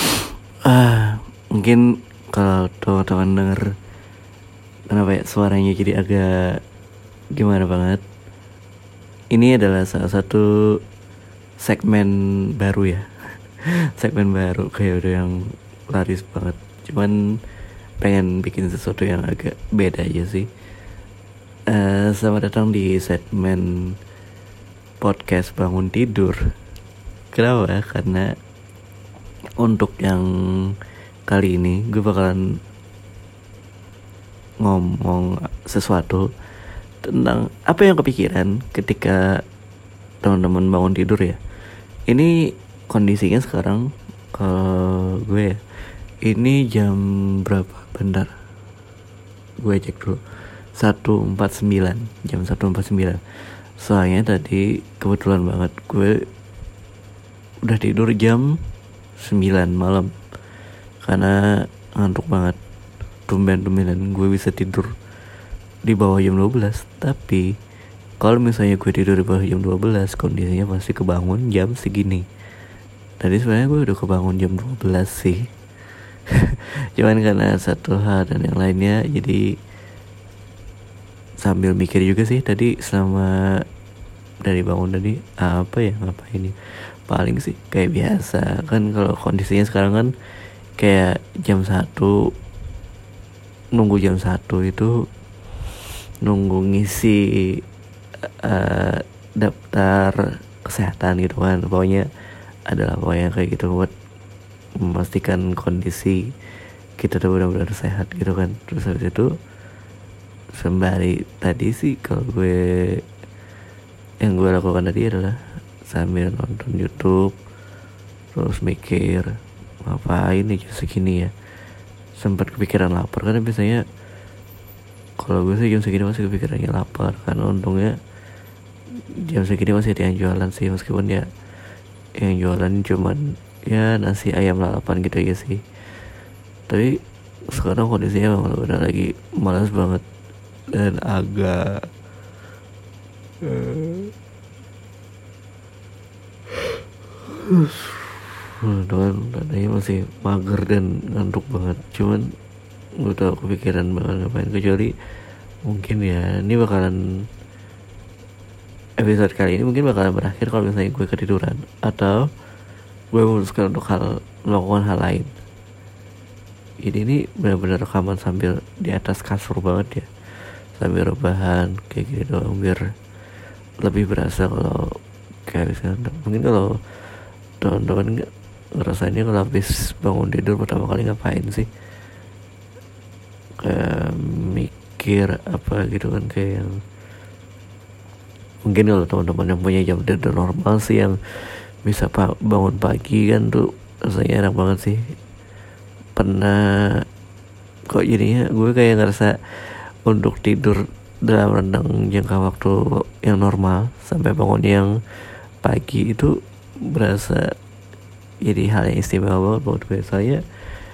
Ah, mungkin kalau teman-teman denger kenapa ya suaranya jadi agak gimana banget. Ini adalah salah satu segmen baru ya. segmen baru kayak udah yang laris banget. Cuman pengen bikin sesuatu yang agak beda aja sih. Uh, selamat datang di segmen podcast bangun tidur Kenapa? Karena untuk yang kali ini gue bakalan ngomong sesuatu tentang apa yang kepikiran ketika teman-teman bangun tidur ya. Ini kondisinya sekarang kalau gue ya. Ini jam berapa? Bentar. Gue cek dulu. 149 jam 149 soalnya tadi kebetulan banget gue udah tidur jam 9 malam. Karena ngantuk banget. Tumben-tumbenan gue bisa tidur di bawah jam 12 tapi kalau misalnya gue tidur di bawah jam 12 kondisinya pasti kebangun jam segini. Tadi sebenarnya gue udah kebangun jam 12 sih. Cuman karena satu hal dan yang lainnya jadi sambil mikir juga sih tadi selama dari bangun tadi apa ya ngapain ini? Paling sih kayak biasa. Kan kalau kondisinya sekarang kan kayak jam satu nunggu jam satu itu nunggu ngisi uh, daftar kesehatan gitu kan. Pokoknya adalah pokoknya kayak gitu buat memastikan kondisi kita tuh benar-benar sehat gitu kan. Terus habis itu sembari tadi sih kalau gue yang gue lakukan tadi adalah sambil nonton YouTube terus mikir ngapain nih jam segini ya? Sempat kepikiran lapar karena biasanya kalau gue sih jam segini masih kepikirannya lapar karena untungnya jam segini masih ada yang jualan sih meskipun ya yang jualan cuman ya nasi ayam lalapan gitu aja sih. Tapi sekarang kondisinya memang udah lagi malas banget dan agak dengan tadanya masih mager dan ngantuk banget. Cuman gue tau kepikiran banget ngapain kecuali mungkin ya ini bakalan episode kali ini mungkin bakalan berakhir kalau misalnya gue ketiduran. Atau gue memutuskan untuk hal melakukan hal lain. Ini ini benar-benar rekaman sambil di atas kasur banget ya. Sambil rebahan kayak gini doang biar lebih berasa kalau kayak misalnya mungkin kalau teman-teman ngerasainnya kalau habis bangun tidur pertama kali ngapain sih? Kayak mikir apa gitu kan kayak yang mungkin kalau teman-teman yang punya jam tidur normal sih yang bisa bangun pagi kan tuh rasanya enak banget sih. Pernah kok jadinya gue kayak ngerasa untuk tidur dalam rentang jangka waktu yang normal sampai bangun yang pagi itu berasa jadi hal yang istimewa banget buat gue. Saya